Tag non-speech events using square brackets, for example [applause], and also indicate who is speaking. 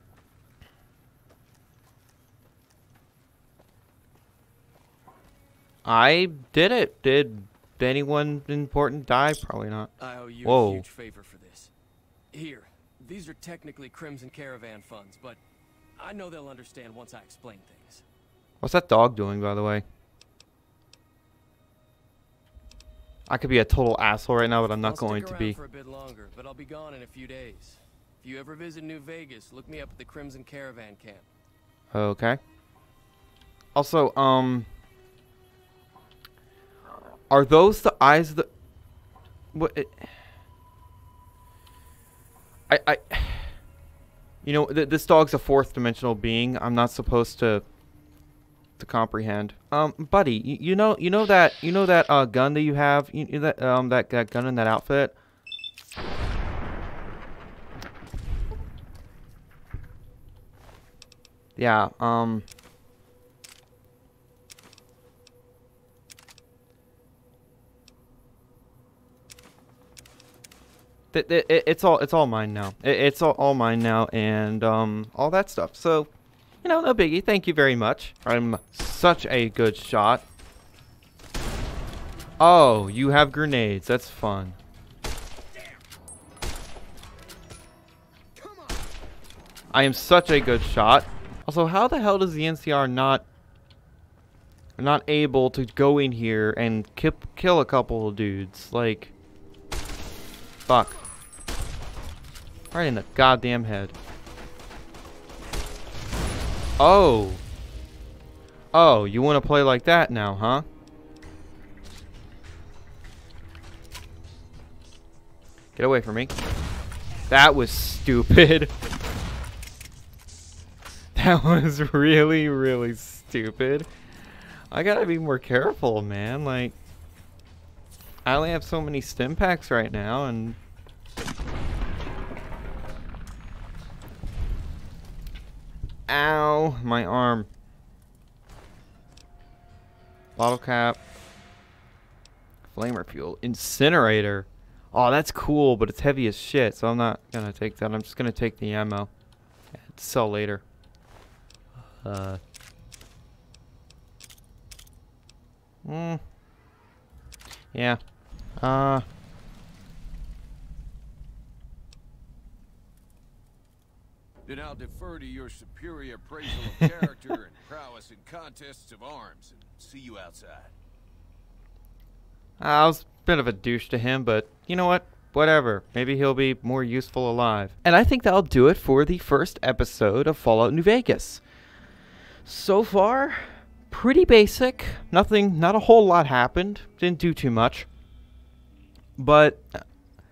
Speaker 1: I did it. Did anyone important die? Probably not.
Speaker 2: I owe you
Speaker 1: Whoa.
Speaker 2: a huge favor for this. Here, these are technically Crimson Caravan funds, but I know they'll understand once I explain things.
Speaker 1: What's that dog doing, by the way? I could be a total asshole right now, but I'm not
Speaker 2: I'll
Speaker 1: going to be.
Speaker 2: for a bit longer, but I'll be gone in a few days. If you ever visit New Vegas, look me up at the Crimson Caravan camp.
Speaker 1: Okay. Also, um, are those the eyes of the? What? It, I I. You know, th this dog's a fourth dimensional being. I'm not supposed to. To comprehend. Um, buddy, you, you know, you know that, you know that uh gun that you have, you, you that um that that gun in that outfit. Yeah. Um. It's all it's all mine now. It- it's all, all mine now, and um all that stuff. So, you know, no biggie. Thank you very much. I'm such a good shot. Oh, you have grenades. That's fun. I am such a good shot. Also, how the hell does the NCR not not able to go in here and ki kill a couple of dudes? Like, fuck. Right in the goddamn head. Oh. Oh, you want to play like that now, huh? Get away from me. That was stupid. [laughs] That was really, really stupid. I gotta be more careful, man. Like, I only have so many stim packs right now, and... Ow, my arm. Bottle cap. Flamer fuel. Incinerator. Oh, that's cool, but it's heavy as shit, so I'm not gonna take that. I'm just gonna take the ammo. and sell later. Uh. Hmm. Yeah. Uh.
Speaker 3: Then I'll defer to your superior appraisal of [laughs] character and prowess in contests of arms and see you outside.
Speaker 1: I was a bit of a douche to him, but you know what? Whatever. Maybe he'll be more useful alive. And I think that'll do it for the first episode of Fallout New Vegas. So far, pretty basic. Nothing, not a whole lot happened. Didn't do too much. But,